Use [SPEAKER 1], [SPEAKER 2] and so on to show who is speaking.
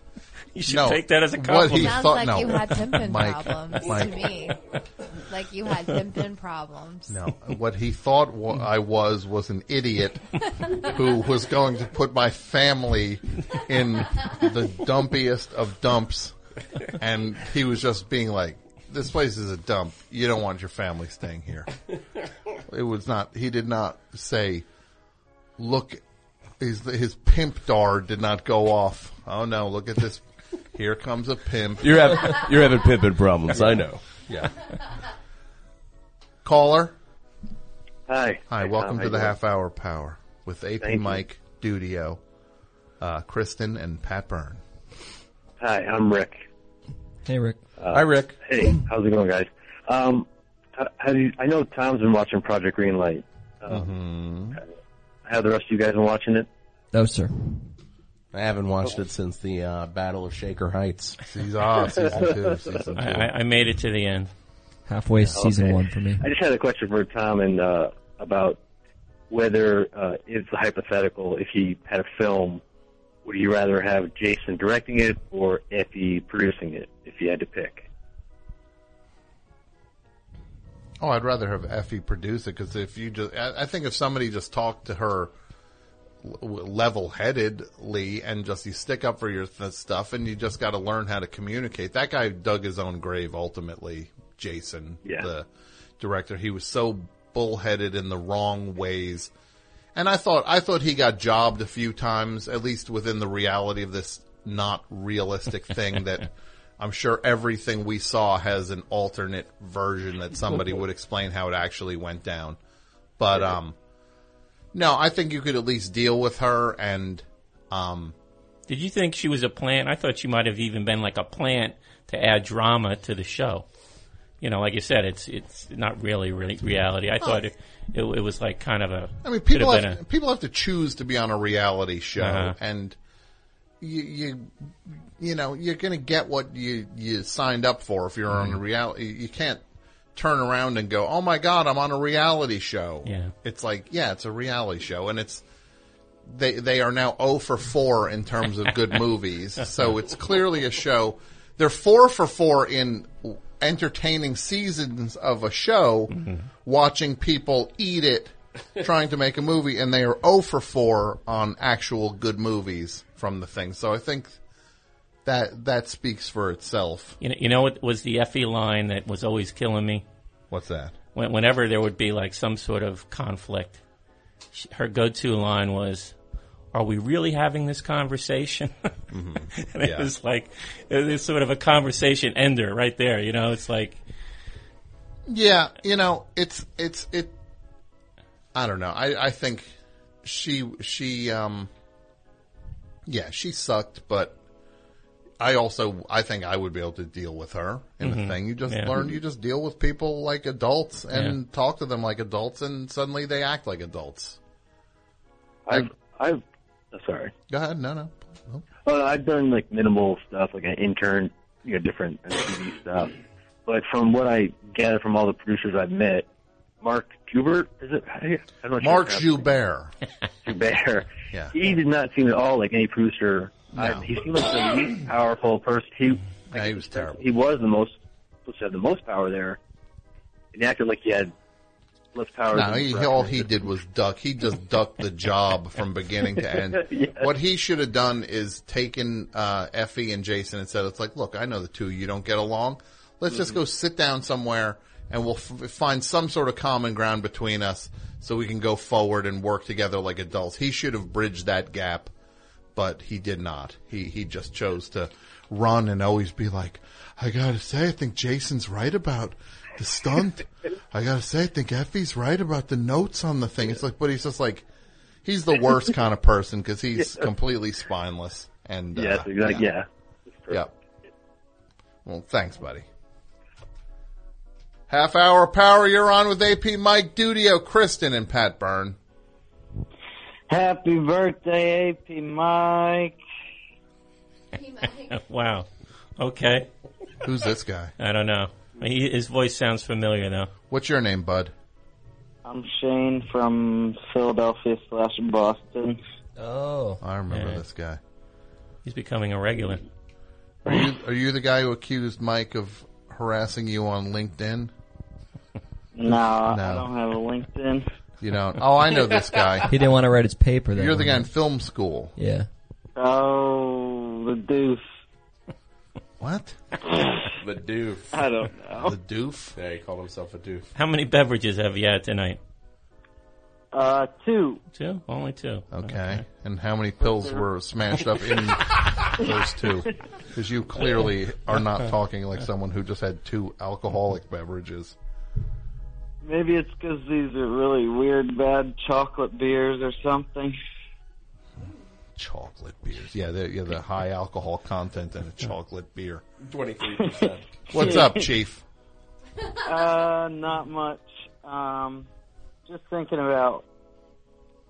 [SPEAKER 1] you should
[SPEAKER 2] No.
[SPEAKER 1] take that as a
[SPEAKER 2] What
[SPEAKER 1] compliment.
[SPEAKER 2] he
[SPEAKER 3] Sounds
[SPEAKER 2] thought-
[SPEAKER 3] like
[SPEAKER 2] no.
[SPEAKER 3] you had pimping
[SPEAKER 2] Mike,
[SPEAKER 3] problems
[SPEAKER 2] Mike.
[SPEAKER 3] to me. Like you had pimping problems.
[SPEAKER 2] No, what he thought wa- I was was an idiot who was going to put my family in the dumpiest of dumps, and he was just being like, "This place is a dump. You don't want your family staying here." It was not. He did not say, "Look." His, his pimp dar did not go off. Oh no! Look at this. Here comes a pimp.
[SPEAKER 4] You're having you're having pimping problems. I know.
[SPEAKER 2] Yeah. Caller.
[SPEAKER 5] Hi.
[SPEAKER 2] Hi,
[SPEAKER 5] Tom.
[SPEAKER 2] welcome
[SPEAKER 5] How
[SPEAKER 2] to
[SPEAKER 5] you
[SPEAKER 2] the
[SPEAKER 5] doing?
[SPEAKER 2] half hour power with AP
[SPEAKER 5] Thank you.
[SPEAKER 2] Mike Dudio, uh, Kristen, and Pat Byrne.
[SPEAKER 5] Hi, I'm Rick.
[SPEAKER 6] Hey, Rick.
[SPEAKER 5] Uh,
[SPEAKER 2] Hi, Rick.
[SPEAKER 5] Hey, how's it going, guys? Um, h- have you, I know Tom's been watching Project Greenlight. Um, Have the rest of you guys been watching it?
[SPEAKER 6] No, sir.
[SPEAKER 4] I haven't watched it since the uh, Battle of Shaker Heights.
[SPEAKER 2] ah, season two, season
[SPEAKER 1] I, I, I made it to the end.
[SPEAKER 6] Halfway season
[SPEAKER 5] Okay.
[SPEAKER 6] one for me.
[SPEAKER 5] I just had a question for Tom and uh, about whether uh, it's hypothetical. If he had a film, would you rather have Jason directing it or Effie producing it? If you had to pick,
[SPEAKER 2] Oh, I'd rather have Effie produce it because if you just, I, I think if somebody just talked to her level headedly and just you stick up for your th- stuff and you just got to learn how to communicate. That guy dug his own grave ultimately, Jason,
[SPEAKER 5] Yeah.
[SPEAKER 2] the director. He was so bullheaded in the wrong ways. And I thought, I thought he got jobbed a few times, at least within the reality of this not realistic thing that I'm sure everything we saw has an alternate version that somebody would explain how it actually went down. But, um, no, I think you could at least deal with her and, um,
[SPEAKER 1] Did you think she was a plant? I thought she might have even been like a plant to add drama to the show. You know, like you said, it's it's not really really reality. I thought it, it, it was like kind of a.
[SPEAKER 2] I mean,
[SPEAKER 1] could
[SPEAKER 2] people
[SPEAKER 1] have
[SPEAKER 2] have,
[SPEAKER 1] been
[SPEAKER 2] people have to choose to be on a reality show,
[SPEAKER 1] Uh-huh.
[SPEAKER 2] and you, you you know you're going to get what you you signed up for if you're
[SPEAKER 1] Mm-hmm.
[SPEAKER 2] on a reality. You can't turn around and go, "Oh my God, I'm on a reality show."
[SPEAKER 1] Yeah.
[SPEAKER 2] it's like yeah, it's a reality show, and it's they they are now 0 for 4 in terms of good movies. So it's clearly a show. They're 4 for 4 in entertaining seasons of a show, watching people eat it, trying to make a movie, and they are 0 for 4 on actual good movies from the thing. So I think that that speaks for itself.
[SPEAKER 1] you know, you know what was the Effie line that was always killing me?
[SPEAKER 2] What's that?
[SPEAKER 1] When, whenever there would be like some sort of conflict, sh her go-to line was, "Are we really having this conversation?" and it
[SPEAKER 2] Mm-hmm. Yeah.
[SPEAKER 1] was like it was sort of a conversation ender right there. You know, it's like
[SPEAKER 2] Yeah, you know, it's it's it. I don't know. I I think she she um. Yeah, she sucked, but I also I think I would be able to deal with her in the
[SPEAKER 1] Mhm.
[SPEAKER 2] thing. You just
[SPEAKER 1] Yeah.
[SPEAKER 2] learn you just deal with people like adults and talk to them like adults, and suddenly they act like adults.
[SPEAKER 5] I've I've oh, sorry.
[SPEAKER 2] Go ahead, no, no.
[SPEAKER 5] Well, I've done like minimal stuff, like an intern, you know, different TV stuff. But from what I gather from all the producers I've met, Mark Gubert is it? how do you- I'm not sure
[SPEAKER 2] Mark
[SPEAKER 5] how to
[SPEAKER 2] Joubert.
[SPEAKER 5] pronounce it. Joubert.
[SPEAKER 2] Yeah.
[SPEAKER 5] He did not seem at all like any producer. I, he seemed like the least powerful person. He
[SPEAKER 2] No, he was terrible.
[SPEAKER 5] he was the most supposed to have the most power there, and he acted like he had less power.
[SPEAKER 2] No,
[SPEAKER 5] than
[SPEAKER 2] he,
[SPEAKER 5] Brett.
[SPEAKER 2] all he did was duck. He just ducked the job from beginning to end. What he should have done is taken uh, Effie and Jason and said, "It's like, look, I know the two of you don't get along. Let's just go sit down somewhere and we'll f- find some sort of common ground between us, so we can go forward and work together like adults." He should have bridged that gap, but he did not. He he just chose to run and always be like, "I gotta say, I think Jason's right about." The stunt. I gotta say, I think Effie's right about the notes on the thing. It's like, but he's just like, he's the worst kind of person because he's completely spineless. And uh,
[SPEAKER 5] Yes, exactly. Yeah.
[SPEAKER 2] yeah. Well, thanks, buddy. Half hour power. You're on with AP Mike Dudio, Kristen, and Pat Byrne.
[SPEAKER 7] Happy birthday, AP Mike.
[SPEAKER 1] oh, Wow. Okay.
[SPEAKER 2] Who's this guy?
[SPEAKER 1] I don't know. He, his voice sounds familiar, though.
[SPEAKER 2] What's your name, bud?
[SPEAKER 7] I'm Shane from Philadelphia slash Boston.
[SPEAKER 6] Oh,
[SPEAKER 2] I remember this guy.
[SPEAKER 1] He's becoming a regular.
[SPEAKER 2] Are you are you the guy who accused Mike of harassing you on LinkedIn?
[SPEAKER 7] No, I don't have a LinkedIn.
[SPEAKER 2] You don't. Oh, I know this guy.
[SPEAKER 6] He didn't want to write his paper. That
[SPEAKER 2] You're the
[SPEAKER 6] one
[SPEAKER 2] guy in
[SPEAKER 6] night.
[SPEAKER 2] film school.
[SPEAKER 6] Yeah.
[SPEAKER 7] Oh, the doof.
[SPEAKER 2] What?
[SPEAKER 4] The doof.
[SPEAKER 7] I don't know.
[SPEAKER 2] The doof?
[SPEAKER 4] Yeah, he called himself a doof.
[SPEAKER 1] How many beverages have you had tonight?
[SPEAKER 7] Uh, two.
[SPEAKER 1] Two? Only two.
[SPEAKER 2] Okay. And how many pills were smashed up in those two? Because you clearly are not talking like someone who just had two alcoholic beverages.
[SPEAKER 7] Maybe it's because these are really weird, bad chocolate beers or something.
[SPEAKER 2] Chocolate beers. Yeah, the, yeah, the high alcohol content in a chocolate beer.
[SPEAKER 4] 23%.
[SPEAKER 2] What's up, Chief?
[SPEAKER 7] Uh, not much. Um, just thinking about